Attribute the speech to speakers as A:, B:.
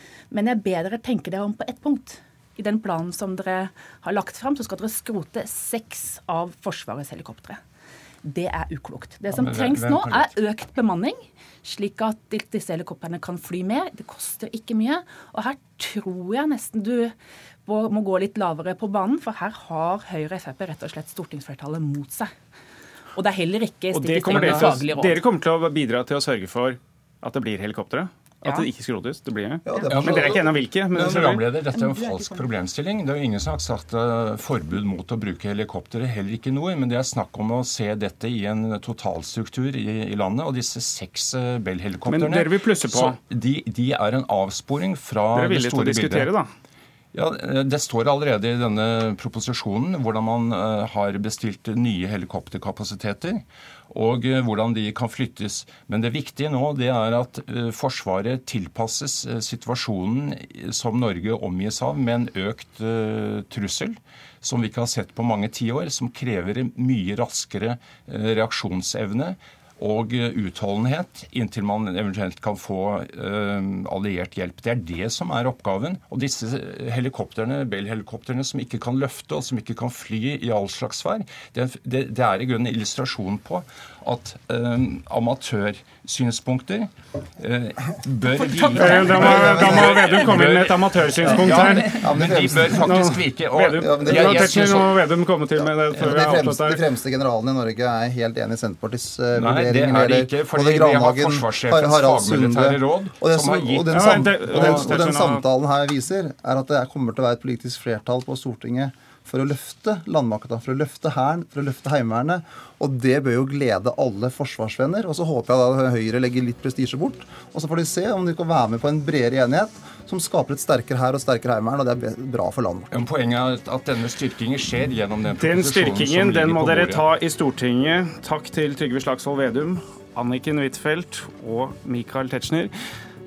A: Men jeg ber dere tenke dere om på ett punkt. I den planen som dere har lagt fram, så skal dere skrote seks av Forsvarets helikoptre. Det er uklokt. Det som trengs nå, er økt bemanning slik at disse helikoptrene kan fly mer. Det koster ikke mye. Og her tror jeg nesten du må gå litt lavere på banen, for her har Høyre og Frp rett og slett stortingsflertallet mot seg. Og det er heller ikke
B: stikk i strid med faglige råd. Dere kommer til å bidra til å sørge for at det blir helikoptre? At det ikke skrotes? Det blir det. Ja, det men dere er ikke en om hvilke? Men,
C: programleder, dette er jo en falsk problemstilling. Det er jo ingen som har sagt uh, forbud mot å bruke helikoptre, heller ikke noe. Men det er snakk om å se dette i en totalstruktur i, i landet. Og disse seks uh, Bell-helikoptrene
B: Men dere vil plusse på?
C: De, de, er en avsporing fra
B: det store bildet. Dere er villige til å diskutere, da?
C: Ja, Det står allerede i denne proposisjonen hvordan man uh, har bestilt nye helikopterkapasiteter og uh, hvordan de kan flyttes. Men det viktige nå det er at Forsvaret tilpasses situasjonen som Norge omgis av, med en økt trussel som vi ikke har sett på mange tiår, som krever mye raskere reaksjonsevne og utholdenhet inntil man eventuelt kan få uh, alliert hjelp. Det er det som er oppgaven. Og disse helikoptrene, Bell-helikoptrene som ikke kan løfte og som ikke kan fly i all slags vær, det, er i grunnen en illustrasjon på at eh, amatørsynspunkter eh, bør
B: vike Da må, da må Vedum komme inn med et amatørsynspunkt her.
C: Ja, men de bør faktisk vike. Og,
B: Vedum, jeg, jeg, jeg, Vedum komme til med det
D: før de, fremste, de fremste generalene i Norge er helt enig i Senterpartiets uh, vurdering.
C: Nei, det er det ikke, fordi vi har forsvarssjefens fagmilitære råd
D: og det,
C: som har gitt
D: og den, sam, og den, og den samtalen her viser, er at det kommer til å være et politisk flertall på Stortinget for å løfte landmakta, for å løfte Hæren, for å løfte Heimevernet. Og det bør jo glede alle forsvarsvenner. Og så håper jeg da Høyre legger litt prestisje bort. Og så får de se om de kan være med på en bredere enighet som skaper et sterkere hær og sterkere heimevern, og det er bra for landet
C: vårt. Poenget er at denne styrkingen skjer gjennom den
B: Den styrkingen den må dere ta i Stortinget. Takk til Trygve Slagsvold Vedum, Anniken Huitfeldt og Michael Tetzschner.